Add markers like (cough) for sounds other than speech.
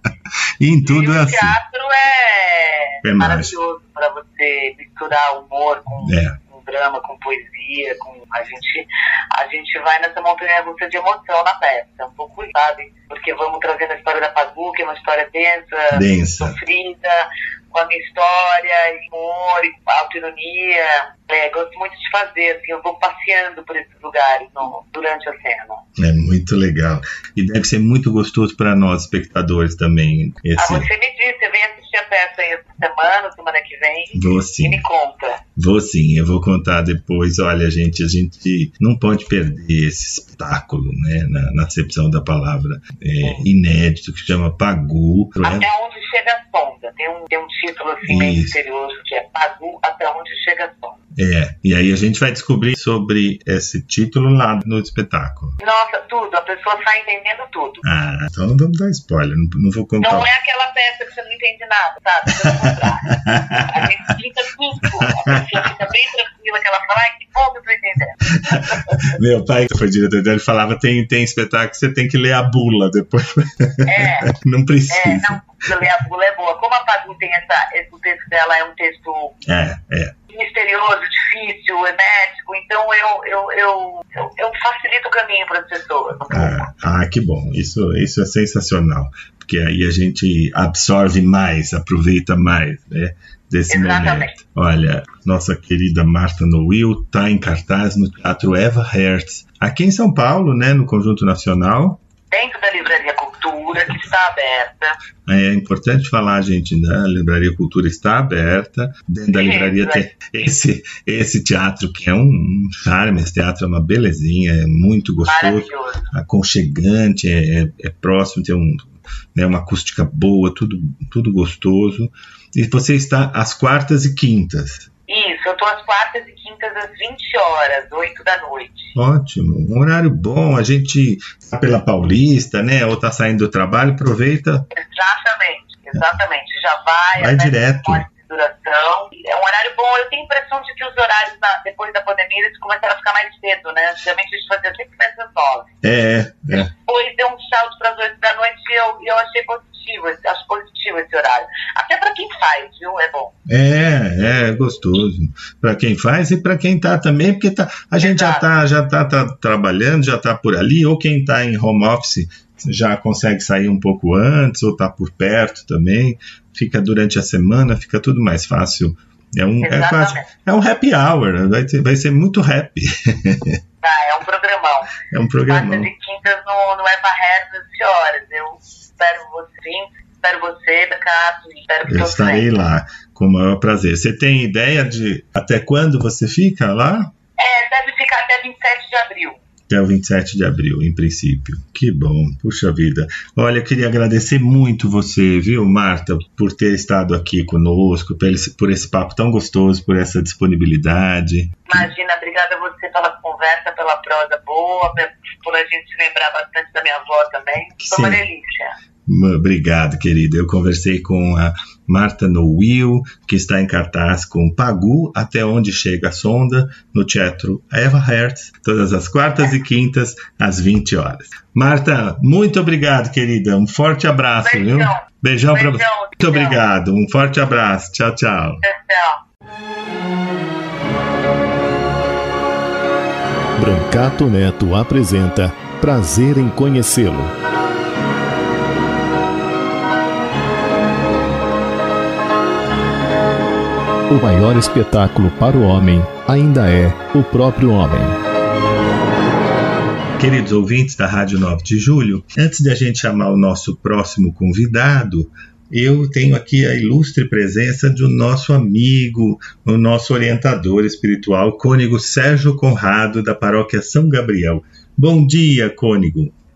E em tudo e é o assim. teatro é, é maravilhoso para você misturar humor com, é. com drama, com poesia, com a gente a gente vai nessa montanha russa de emoção na peça, é um pouco sabe, porque vamos trazendo a história da Pagu, que é uma história densa, densa. sofrida, com a minha história, humor, autoironia. É, gosto muito de fazer, assim, eu vou passeando por esses lugares no, durante a cena. É muito legal. E deve ser muito gostoso para nós, espectadores, também. Esse... Ah, você me disse, você vem assistir a peça aí essa semana, semana que vem. Vou sim. E me conta. Vou sim, eu vou contar depois. Olha, gente, a gente não pode perder esse espetáculo, né, na, na acepção da palavra, é, inédito, que chama Pagu. Até onde chega a sonda. Tem um, tem um título assim meio misterioso que é Pagu até onde chega a sonda. É, e aí a gente vai descobrir sobre esse título lá no espetáculo. Nossa, tudo, a pessoa sai entendendo tudo. Ah, então não vamos dar spoiler, não, não vou contar. Não é aquela peça que você não entende nada, sabe? Pelo contrário. a gente explica tudo, a pessoa fica bem tranquila que ela fala, ai, que bom que eu tô entendendo. (laughs) Meu pai, que foi diretor dele, falava, tem, tem espetáculo que você tem que ler a bula depois. É. (laughs) não precisa. É, não, ler a bula é boa. Como a Padu tem essa, esse, o texto dela é um texto... É, é misterioso, difícil, hermético. Então eu, eu, eu, eu, eu facilito o caminho para as pessoas. Ah, ah, que bom. Isso, isso é sensacional. Porque aí a gente absorve mais, aproveita mais, né? Desse Exatamente. momento. Olha, nossa querida Marta Noel está em cartaz no Teatro Eva Hertz, aqui em São Paulo, né, no Conjunto Nacional. Dentro da Livraria Cultura, que está aberta. É importante falar, gente, né? a Livraria Cultura está aberta. Dentro da livraria tem esse, esse teatro que é um charme, esse teatro é uma belezinha, é muito gostoso, aconchegante, é, é, é próximo, tem um, né, uma acústica boa, tudo, tudo gostoso. E você está às quartas e quintas. Isso, eu estou às quartas e quintas às 20 horas, 8 da noite. Ótimo, um horário bom. A gente está pela Paulista, né? Ou está saindo do trabalho, aproveita. Exatamente, exatamente. Já vai. Vai direto. Duração. É um horário bom. Eu tenho a impressão de que os horários, na, depois da pandemia, eles começaram a ficar mais cedo, né? Antigamente a gente fazia sempre mais às 9. É, é. Depois deu um salto para as 8 da noite e eu, eu achei positivo, acho positivo esse horário. Até para quem faz, viu? É bom. É, é gostoso. Para quem faz e para quem tá também, porque tá, a gente já tá, já tá, tá trabalhando, já tá por ali, ou quem tá em home office já consegue sair um pouco antes, ou tá por perto também, fica durante a semana, fica tudo mais fácil. É um, é quase, é um happy hour, vai, ter, vai ser muito happy. (laughs) Ah, é um programão. É um programão. Quartas e quintas no, no Eva Hertz às horas. Eu espero você, espero você, Cato, espero que Eu estarei lá, com o maior prazer. Você tem ideia de até quando você fica lá? É, deve ficar até 27 de abril. Até o 27 de abril, em princípio. Que bom, puxa vida. Olha, eu queria agradecer muito você, viu, Marta, por ter estado aqui conosco, por esse, por esse papo tão gostoso, por essa disponibilidade. Imagina, obrigada a você pela conversa, pela prosa boa, por a gente se lembrar bastante da minha avó também. Foi uma Sim. delícia. Obrigado, querida. Eu conversei com a Marta Noil, que está em cartaz com Pagu, Até Onde Chega a Sonda, no Teatro Eva Hertz, todas as quartas e quintas, às 20 horas. Marta, muito obrigado, querida. Um forte abraço, Beijão. viu? Beijão para você. Beijão, Muito beijão. obrigado. Um forte abraço. Tchau, tchau. Tchau, tchau. Brancato Neto apresenta Prazer em Conhecê-lo. O maior espetáculo para o homem ainda é o próprio homem. Queridos ouvintes da Rádio 9 de Julho, antes de a gente chamar o nosso próximo convidado, eu tenho aqui a ilustre presença do nosso amigo, o nosso orientador espiritual, Cônigo Sérgio Conrado, da paróquia São Gabriel. Bom dia, Cônigo.